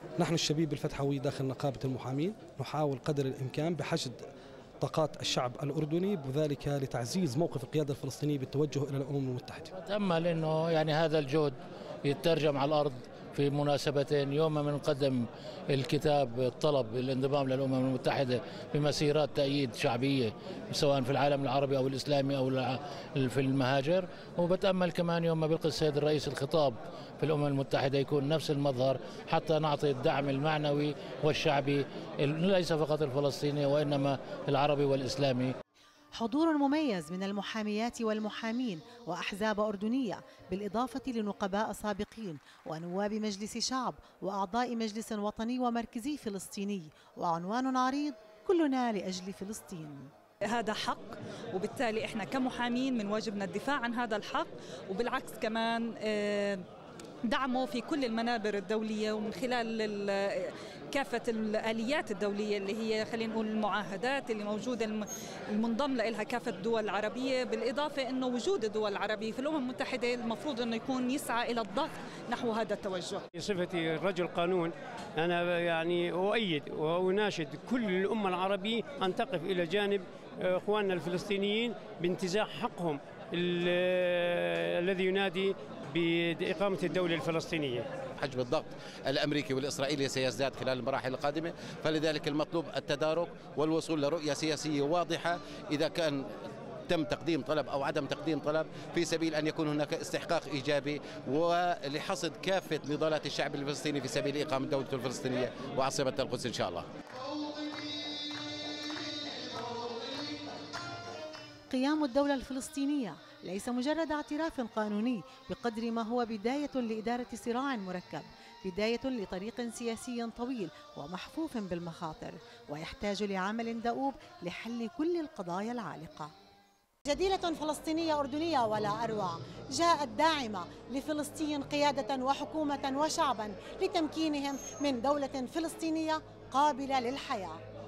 نحن الشبيب الفتحوي داخل نقابة المحامين نحاول قدر الإمكان بحشد طاقات الشعب الأردني وذلك لتعزيز موقف القيادة الفلسطينية بالتوجه إلى الأمم المتحدة. أتأمل أنه يعني هذا الجهد يترجم على الأرض. في مناسبتين يوم من قدم الكتاب الطلب الانضمام للأمم المتحدة بمسيرات تأييد شعبية سواء في العالم العربي أو الإسلامي أو في المهاجر. وبتأمل كمان يوم ما بيلقي السيد الرئيس الخطاب في الأمم المتحدة يكون نفس المظهر حتى نعطي الدعم المعنوي والشعبي ليس فقط الفلسطيني وإنما العربي والإسلامي. حضور مميز من المحاميات والمحامين وأحزاب أردنية بالإضافة لنقباء سابقين ونواب مجلس شعب وأعضاء مجلس وطني ومركزي فلسطيني وعنوان عريض كلنا لأجل فلسطين هذا حق وبالتالي إحنا كمحامين من واجبنا الدفاع عن هذا الحق وبالعكس كمان آه، دعمه في كل المنابر الدولية ومن خلال كافة الآليات الدولية اللي هي خلينا نقول المعاهدات اللي موجودة المنضم لها كافة الدول العربية بالإضافة أنه وجود الدول العربية في الأمم المتحدة المفروض أنه يكون يسعى إلى الضغط نحو هذا التوجه. صفتي رجل قانون أنا يعني أؤيد وأناشد كل الأمة العربية أن تقف إلى جانب إخواننا الفلسطينيين بانتزاع حقهم الذي ينادي بإقامة الدولة الفلسطينية حجم الضغط الأمريكي والإسرائيلي سيزداد خلال المراحل القادمة فلذلك المطلوب التدارك والوصول لرؤية سياسية واضحة إذا كان تم تقديم طلب أو عدم تقديم طلب في سبيل أن يكون هناك استحقاق إيجابي ولحصد كافة نضالات الشعب الفلسطيني في سبيل إقامة دوله الفلسطينية وعاصمة القدس إن شاء الله. قيام الدولة الفلسطينية. ليس مجرد اعتراف قانوني بقدر ما هو بداية لإدارة صراع مركب بداية لطريق سياسي طويل ومحفوف بالمخاطر ويحتاج لعمل دؤوب لحل كل القضايا العالقة. جديلة فلسطينية أردنية ولا أروع جاءت داعمة لفلسطين قيادة وحكومة وشعبا لتمكينهم من دولة فلسطينية قابلة للحياة.